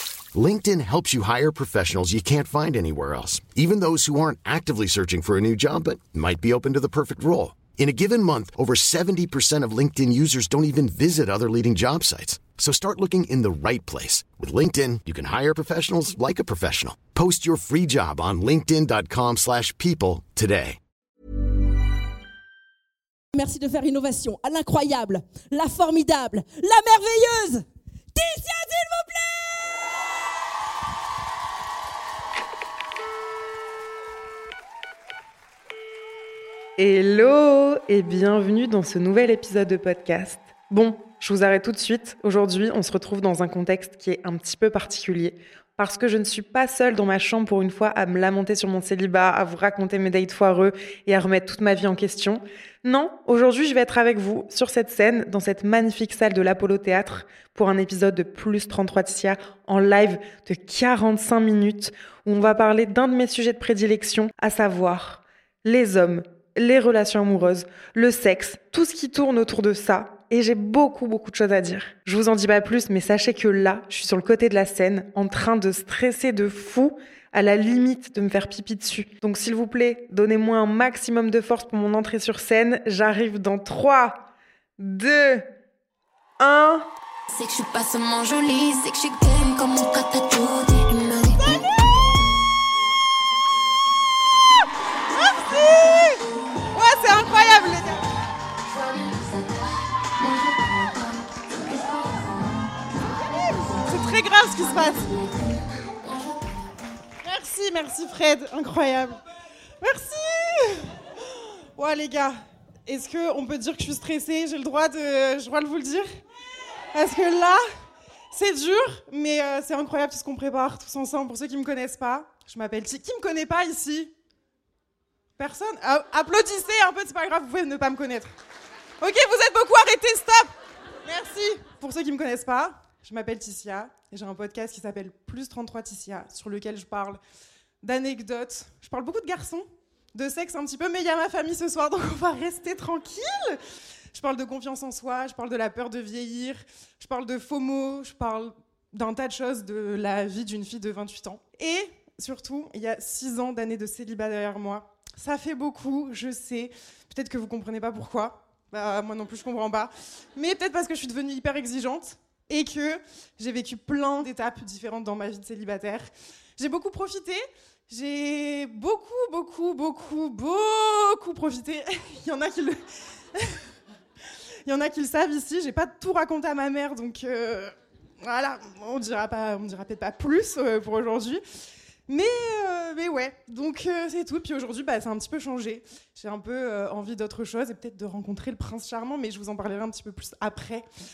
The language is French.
LinkedIn helps you hire professionals you can't find anywhere else, even those who aren't actively searching for a new job but might be open to the perfect role. In a given month, over 70% of LinkedIn users don't even visit other leading job sites. So start looking in the right place. With LinkedIn, you can hire professionals like a professional. Post your free job on linkedin.com/people slash people today. Merci de faire innovation à l'incroyable, la formidable, la merveilleuse Ticia, s'il vous plaît Hello et bienvenue dans ce nouvel épisode de podcast. Bon, je vous arrête tout de suite. Aujourd'hui, on se retrouve dans un contexte qui est un petit peu particulier parce que je ne suis pas seule dans ma chambre pour une fois à me lamenter sur mon célibat, à vous raconter mes dates foireux et à remettre toute ma vie en question. Non, aujourd'hui, je vais être avec vous sur cette scène, dans cette magnifique salle de l'Apollo Théâtre, pour un épisode de Plus 33 Ticia en live de 45 minutes où on va parler d'un de mes sujets de prédilection, à savoir les hommes les relations amoureuses, le sexe, tout ce qui tourne autour de ça. Et j'ai beaucoup, beaucoup de choses à dire. Je vous en dis pas plus, mais sachez que là, je suis sur le côté de la scène, en train de stresser de fou, à la limite de me faire pipi dessus. Donc s'il vous plaît, donnez-moi un maximum de force pour mon entrée sur scène. J'arrive dans 3, 2, 1. C'est que je suis pas seulement jolie, c'est que je suis game comme mon catatou. Il me dit, Ouais, c'est incroyable, les gars. C'est très grave ce qui se passe. Merci, merci Fred, incroyable. Merci. Ouais, les gars, est-ce que on peut dire que je suis stressée J'ai le droit de, Euh, je dois le vous le dire. Parce que là, c'est dur, mais euh, c'est incroyable tout ce qu'on prépare tous ensemble. Pour ceux qui me connaissent pas, je m'appelle. Ti- Qui me connaît pas ici Personne Ah, Applaudissez un peu, c'est pas grave, vous pouvez ne pas me connaître. Ok, vous êtes beaucoup arrêtés, stop Merci Pour ceux qui me connaissent pas, je m'appelle Ticia et j'ai un podcast qui s'appelle Plus 33 Ticia, sur lequel je parle d'anecdotes. Je parle beaucoup de garçons, de sexe un petit peu, mais il y a ma famille ce soir, donc on va rester tranquille Je parle de confiance en soi, je parle de la peur de vieillir, je parle de FOMO, je parle d'un tas de choses de la vie d'une fille de 28 ans. Et surtout, il y a 6 ans d'années de célibat derrière moi. Ça fait beaucoup, je sais. Peut-être que vous comprenez pas pourquoi. Bah, moi non plus, je comprends pas. Mais peut-être parce que je suis devenue hyper exigeante et que j'ai vécu plein d'étapes différentes dans ma vie de célibataire. J'ai beaucoup profité. J'ai beaucoup, beaucoup, beaucoup, beaucoup profité. il y en a qui le... il y en a qui le savent ici. J'ai pas tout raconté à ma mère, donc euh, voilà, on dira pas, on dira peut-être pas plus euh, pour aujourd'hui. Mais, euh, mais ouais, donc euh, c'est tout. Puis aujourd'hui, bah, c'est un petit peu changé. J'ai un peu euh, envie d'autre chose et peut-être de rencontrer le prince charmant, mais je vous en parlerai un petit peu plus après.